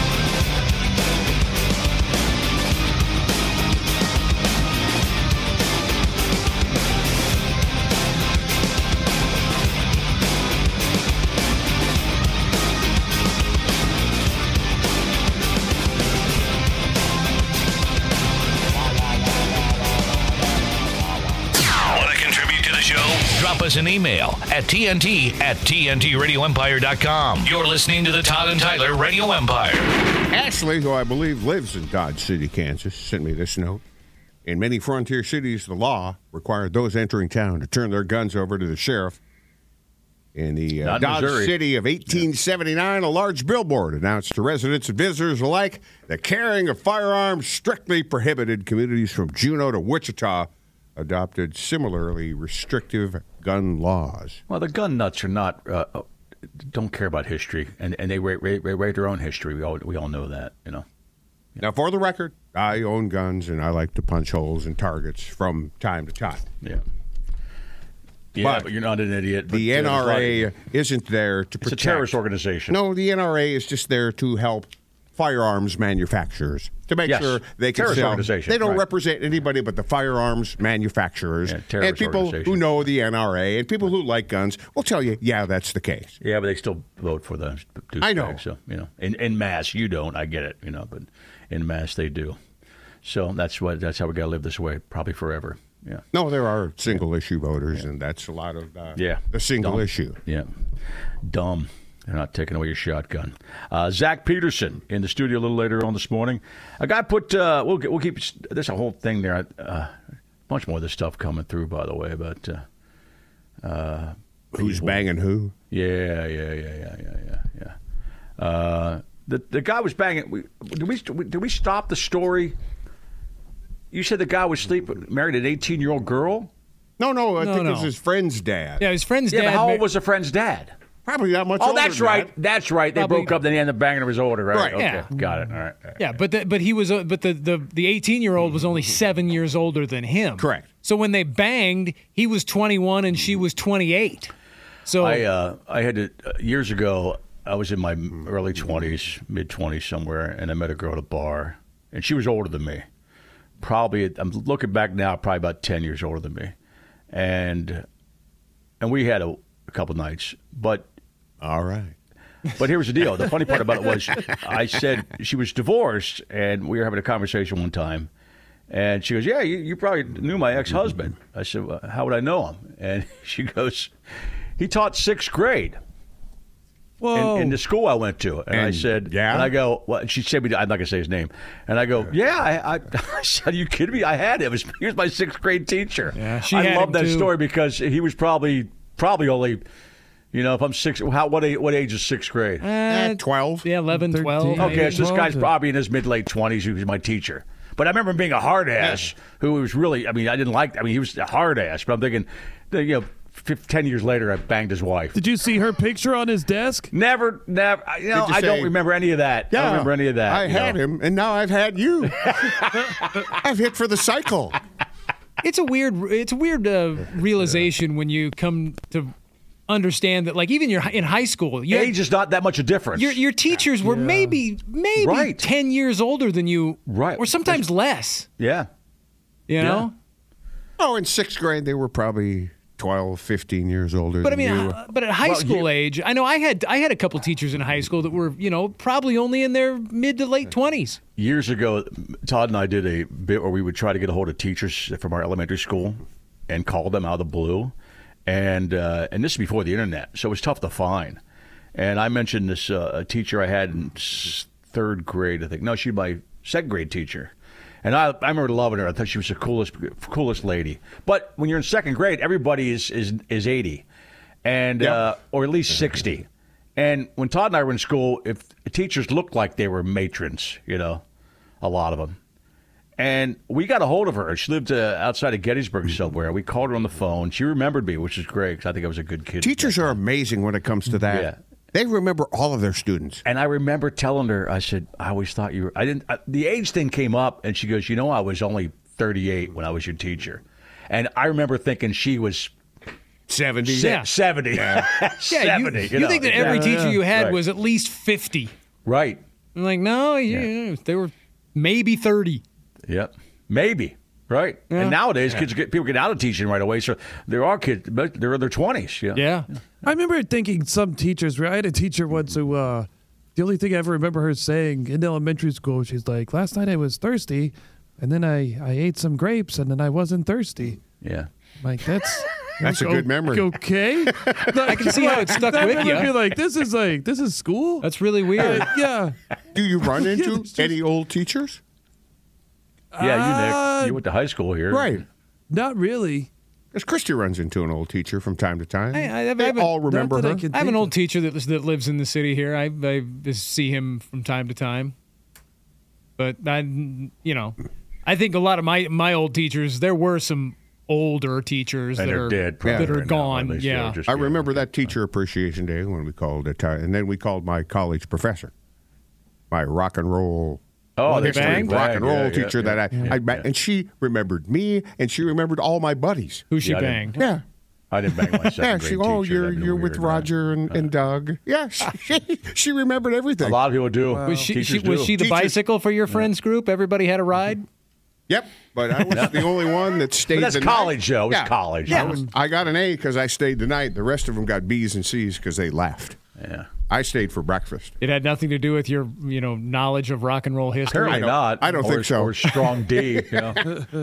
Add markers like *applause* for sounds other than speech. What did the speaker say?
Want to contribute to the show? Drop us an email at TNT at TNTRadioEmpire.com. You're listening to the Todd and Tyler Radio Empire. Ashley, who I believe lives in Dodge City, Kansas, sent me this note. In many frontier cities, the law required those entering town to turn their guns over to the sheriff. In the uh, Not Dodge Missouri. City of 1879, a large billboard announced to residents and visitors alike that carrying of firearms strictly prohibited. Communities from Juneau to Wichita adopted similarly restrictive gun laws. Well, the gun nuts are not uh, uh, don't care about history, and and they write, write, write, write their own history. We all we all know that, you know. Now, for the record, I own guns and I like to punch holes in targets from time to time. Yeah. Yeah, But but, you're not an idiot. but, The uh, there's a lot of- NRA isn't there to It's a protect. terrorist organization. No, the NRA is just there to help firearms manufacturers to make Yes. sure they can Terrorist sell. organization, They don't right. represent anybody but the firearms manufacturers Yeah, terrorist and people who organization. know the NRA and people who like guns will tell you, yeah, that's the case. Yeah, but they still vote for the douchebags, I know. So you know, in in mass, you don't. I get it. You know, but in mass, they do. So that's what that's how we got to live this way, probably forever. Yeah. No, there are single issue voters, and that's a lot of uh, Yeah. the single Dumb. issue. Yeah. Dumb. They're not taking away your shotgun. Uh, Zach Peterson in the studio a little later on this morning. A guy put, uh, we'll, get- we'll keep, there's a whole thing there. Uh, bunch more of this stuff coming through, by the way. But uh, Who's banging who? yeah, yeah, yeah, yeah, yeah, yeah, yeah. Uh, the, the guy was banging. We, did, we, did we stop the story? You said the guy was sleep married an 18 year old girl? No, no, I No, think no. it's his friend's dad. Yeah, his friend's Yeah, dad. but how ma- old was the friend's dad? Probably not much. Oh, older that's than right. that. That's right. They Probably- broke up. Then he ended up banging him his older, right? Right. Okay. Yeah. Got it. All right. Yeah, but the, but he was uh, but the the the 18 year old was only Mm-hmm. seven years older than him. Correct. So when they banged, he was 21 and she was 28. So Mm-hmm. I uh, I had to uh, years ago. I was in my m- early twenties, mid twenties somewhere, and I met a girl at a bar, and she was older than me. Probably, I'm looking back now, probably about ten years older than me, and and we had a, a couple nights, but All right. But here's the deal. The funny part about it was I said she was divorced, and we were having a conversation one time, and she goes, "Yeah, you, you probably knew my ex-husband." I said, well, "How would I know him?" And *laughs* she goes, "He taught sixth grade." whoa, in, in the school I went to. And, I And- said, yeah? And I go, well, she said, me, I'm not going to say his name. And I go, yeah, I, *laughs* I, I said, are you kidding me? I had him. It was- He was my sixth grade teacher. Yeah, she I had love him, that too. story because he was probably, probably only, you know, if I'm six, how, what, age, what age is sixth grade? At 12. yeah, 11, 12. Okay, Eh, maybe. so this Well, guy's the- probably in his mid late twenties. He was my teacher, but I remember him being a hard ass who was really. I mean, I didn't like. I mean, he was a hard ass. But I'm thinking, you know, fif- ten years later, I banged his wife. Did you see her picture on his desk? Never, never. I- You know, Did you I say- don't remember any of that. I don't remember any of that. I you had know. him, and now I've had you. *laughs* I've hit for the cycle. It's a weird it's a *laughs* weird uh, realization when you come to understand that like even your in high school, you had- Age is not that much a difference. your your teachers were maybe maybe Right. 10 years older than you Right. or sometimes less, yeah. you know? Oh, in sixth grade, they were probably 12, 15 years older But I than mean, you. uh, but at high school age, I know I had I had a couple teachers in high school that were you know probably only in their mid to late twenties. Years ago, Todd and I did a bit where we would try to get a hold of teachers from our elementary school and call them out of the blue. and uh, and this is before the internet, so it was tough to find. And I mentioned this uh, a teacher I had in s- third grade, I think. No, she's my second grade teacher, and I, I remember loving her. I thought she was the coolest coolest lady. But when you're in second grade, everybody is is is eighty, and uh, or at least sixty. And when Todd and I were in school, if teachers looked like they were matrons, you know, a lot of them. And we got a hold of her. She lived uh, outside of Gettysburg somewhere. We called her on the phone. She remembered me, which is great because I think I was a good kid. Teachers are amazing when it comes to that. Yeah. They remember all of their students. And I remember telling her, I said, I always thought you were, I didn't, I, the age thing came up, and she goes, You know, I was only 38 when I was your teacher. And I remember thinking she was 70. se- 70. *laughs* Yeah, 70. you, you you know, think that yeah. every teacher you had Right. was at least 50. Right. I'm like, no, yeah, they were maybe 30. Yep. Maybe. Right. And nowadays, kids get, people get out of teaching right away. So there are kids, but they're in their 20s. Yeah. Yeah. I remember thinking some teachers. I had a teacher once who. Uh, the only thing I ever remember her saying in elementary school, she's like, "Last night I was thirsty, and then I, I ate some grapes, and then I wasn't thirsty." Yeah. I'm like that's *laughs* That's a good memory. Okay, I can see how it stuck that with memory, you. like this is like this is school. That's really weird. Uh, *laughs* yeah. Do you *laughs* run into it's just- any old teachers? Yeah, you Nick. Uh, You went to high school here. Right. Not really. Because Christy runs into an old teacher from time to time. I- I- I they haven't- all Not remember that I her. can I have an think old teacher that that lives in the city here. I, I just see him from time to time, but I, you know, I think a lot of my my old teachers. There were some older teachers And that they're are dead. that probably right are now, or at gone. least they're yeah, just- I remember that Teacher Appreciation Day when we called it, and then we called my college professor, my rock and roll. Oh, they history banged? rock and Yeah, roll yeah, teacher yeah, that I, yeah, I met, yeah. and she remembered me, and she remembered all my buddies. who she Yeah, I didn't- banged. Yeah, I didn't bang my second *laughs* yeah. grade She, oh, teacher. you're That'd be you're with weird, right? Roger and, and Doug. Yeah, *laughs* she, she remembered everything. A lot of people do. Was she, she Teachers was do. she the Teachers- bicycle for your friends group? Everybody had a ride. Yep, but I *laughs* was the only one that stayed. But that's the college, night. though. It's Yeah. college. I, was- I got an A because I stayed the night. The rest of them got B's and C's because they laughed. Yeah. I stayed for breakfast. It had nothing to do with your you know knowledge of rock and roll history. Apparently don't- not. I don't or, think so. Or strong D. You *laughs* know?